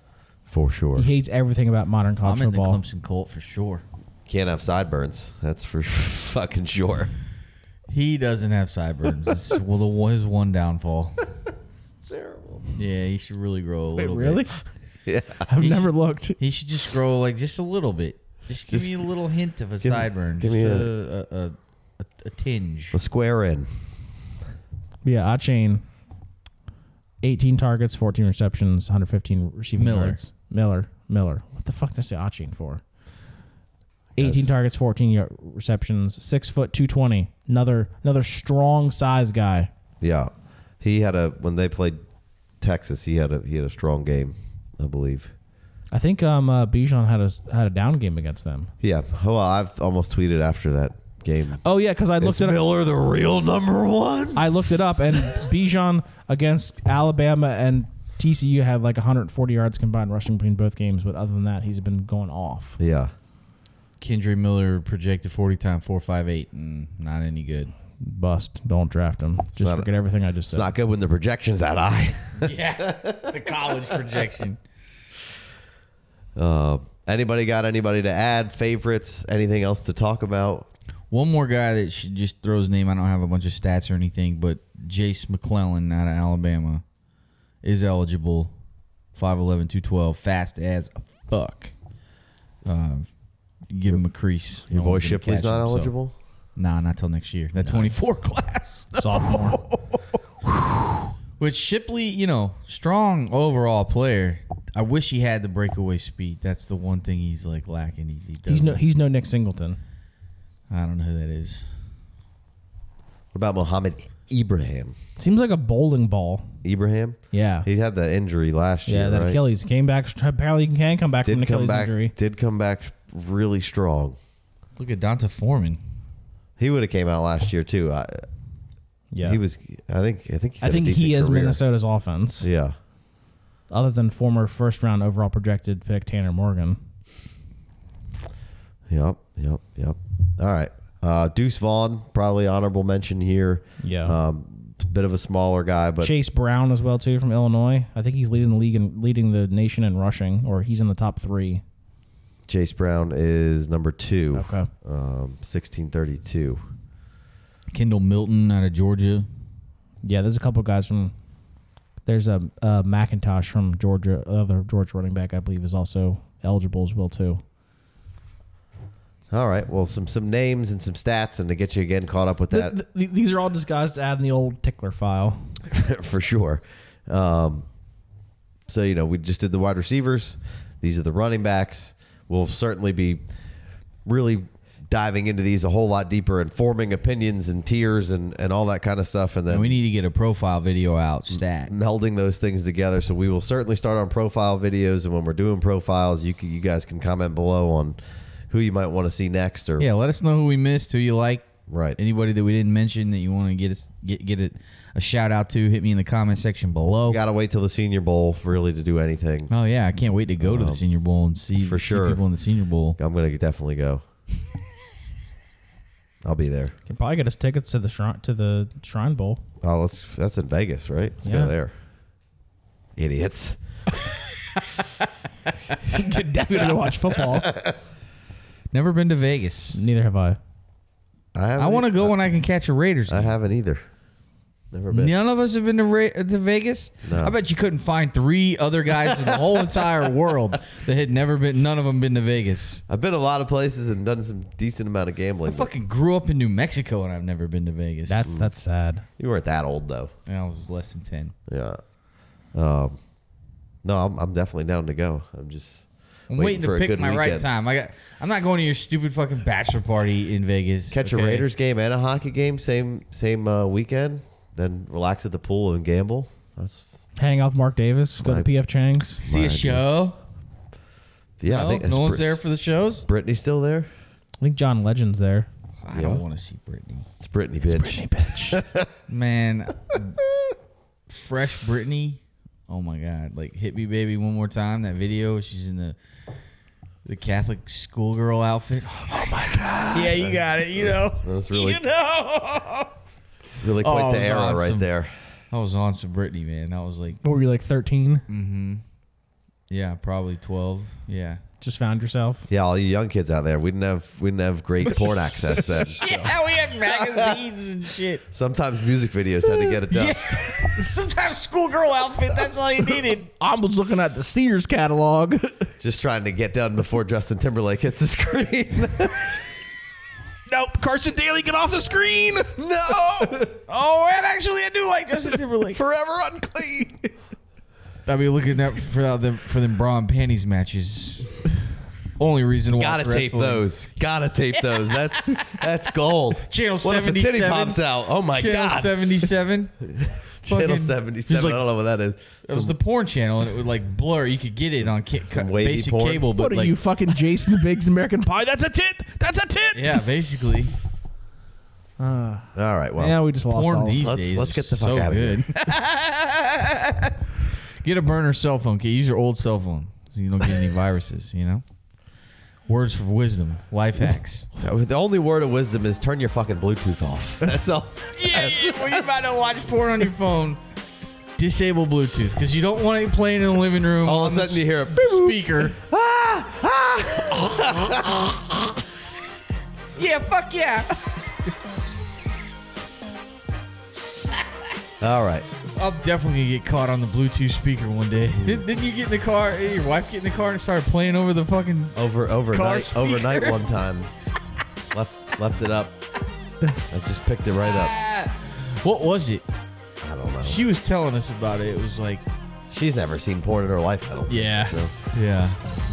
For sure. He hates everything about modern college I'm in the football. Clemson cult for sure. Can't have sideburns. That's for fucking sure. He doesn't have sideburns. It's, well, the his one downfall. Terrible. Yeah, he should really grow a Wait, little really? bit. Really? yeah. I've He never should- looked. He should just grow like just a little bit. Just, Just give me a little hint of a give me- sideburn. give just me a, a- a, a, a, a tinge. A square in. Yeah, Achane. 18 targets, 14 receptions, 115 receiving Miller. yards. Miller. Miller. What the fuck did I say Achane for? 18 Yes. targets, 14 receptions, six foot 220. Another another strong size guy. Yeah. He had a when they played Texas, he had a he had a strong game, I believe. I think um uh, Bijan had a had a down game against them. Yeah. Well, I've almost tweeted after that game. Oh yeah, because I looked at it up. Miller the real number one? I looked it up, and Bijan against Alabama and TCU had like 140 yards combined rushing between both games. But other than that, he's been going off. Yeah. Kendre Miller projected 40 times 458 and not any good. Bust. Don't draft him. Just not- forget everything I just It's said. not good when the projection's that high. yeah, the college projection. Uh, anybody got anybody to add? Favorites? Anything else to talk about? One more guy that should just throw his name. I don't have a bunch of stats or anything, but Jase McClellan out of Alabama is eligible. 5'11", 212, fast as fuck. Uh, give him a crease. Your No boy one's gonna Shipley's not him, so- eligible. Nah, not till next year. That 24 class. Sophomore. Which Shipley, you know, strong overall player. I wish he had the breakaway speed. That's the one thing he's like lacking. He's, he he's no he's no Nick Singleton. I don't know who that is. What about Mohamed Ibrahim? Seems like a bowling ball. Ibrahim? Yeah. He had that injury last yeah, year, Yeah, that right? Achilles came back. Apparently, he can come back from an Did come Achilles back. injury. Did come back really strong. Look at D'Onta Foreman. He would have came out last year too. I, Yeah, He was. I think. I think. He's I think he is career. Minnesota's offense. Yeah. Other than former first round overall projected pick Tanner Morgan. Yep. Yep. Yep. All right. Uh, Deuce Vaughn, probably honorable mention here. Yeah. Um, bit of a smaller guy, but Chase Brown as well too from Illinois. I think he's leading the league and leading the nation in rushing, or he's in the top three. Chase Brown is number two. Okay. Um, sixteen thirty-two. Kendall Milton out of Georgia. Yeah, there's a couple guys from There's a, a McIntosh from Georgia, other Georgia running back, I believe, is also eligible as well too. All right. Well, some some names and some stats, and to get you again caught up with that Th- th- these are all disguised to add in the old tickler file. for sure. Um, so you know, we just did the wide receivers. These are the running backs. We'll certainly be really diving into these a whole lot deeper and forming opinions and tiers and, and all that kind of stuff, and then And we need to get a profile video out stat. melding those things together. So we will certainly start on profile videos, and when we're doing profiles, you can, you guys can comment below on who you might want to see next, or Yeah, let us know who we missed, who you like, right. anybody that we didn't mention that you want to get us get get it a shout out to. Hit me in the comment section below. Got to wait till the Senior Bowl really to do anything. Oh yeah, I can't wait to go to the um, Senior Bowl and see for see sure. people in the Senior Bowl. I'm gonna definitely go. I'll be there. Can probably get us tickets to the shrine to the Shrine Bowl. Oh, let's. That's in Vegas, right? Let's Yeah. go there. Idiots. Definitely to watch football. Never been to Vegas. Neither have I. I I want to go when I can catch a Raiders. I haven't either. Never been. None of us have been to, Ra- to Vegas. No. I bet you couldn't find three other guys in the whole entire world that had never been. None of them been to Vegas. I've been a lot of places and done some decent amount of I gambling. but fucking grew up in New Mexico and I've never been to Vegas. That's that's sad. you weren't that old though. I was less than ten. Yeah. Um. No, I'm, I'm definitely down to go. I'm just. I'm waiting waiting, for to pick good my right weekend. time. I got. I'm not going to your stupid fucking bachelor party in Vegas. Catch okay? a Raiders game and a hockey game same same uh, weekend. Then relax at the pool and gamble. That's Hang off Mark Davis. Go My- to PF Chang's. See My a show. yeah. I no, think it's no one's Brit- there for the shows. Britney still there. I think John Legend's there. I Yeah. don't want to see Britney. It's Britney, bitch. Britney, bitch. Man, fresh Britney. Oh my god! Like hit me, baby, one more time. That video. She's in the the Catholic schoolgirl outfit. Oh my god! Yeah, you got it. You know. That's really You know. Really Oh, quite it the was era right there. I was on some Britney, man. I was like, What were you like 13? mm-hmm. Yeah, probably twelve. Yeah. Just found yourself. Yeah, all you young kids out there, we didn't have we didn't have great porn access then. Yeah, we had magazines and shit. Sometimes music videos had to get it done. Yeah. Sometimes schoolgirl outfit. That's all you needed. I was looking at the Sears catalog. Just trying to get done before Justin Timberlake hits the screen. Nope. Carson Daly, get off the screen. no, Oh, and actually, I do like Justin Timberlake. forever unclean. I'll be looking at for them for them bra and panties matches. Only reason to Gotta watch tape wrestling. those. Gotta tape those. That's that's gold. Channel What if a titty 77? pops out? Oh my god. Channel god. seventy seven. Channel seventy seven. I don't know what that is. It was the porn channel, and it would like blur. You could get it on ca- some ca- wavy basic porn? cable, but What are like, you fucking Jason Biggs American Pie? That's a tit. That's a tit. yeah, basically, uh, All right. Well, yeah, we just lost porn all. these let's- days. let's get the fuck so outta here. good. get a burner cell phone. Okay, use your old cell phone so you don't get any viruses. You know. Words for wisdom, life hacks. the only word of wisdom is turn your fucking Bluetooth off. That's all. Yeah, yeah, when you're about to watch porn on your phone, disable Bluetooth because you don't want it playing in the living room. All of a sudden you hear a speaker. ah, ah. yeah, fuck yeah. All right. I'm definitely get caught on the Bluetooth speaker one day. Didn't, you get in the car? Your wife get in the car and start playing over the fucking. Over overnight overnight one time. left left it up. I just picked it right up. What was it? I don't know. She was telling us about it. It was like, She's never seen porn in her life. I don't. think, Yeah. So yeah.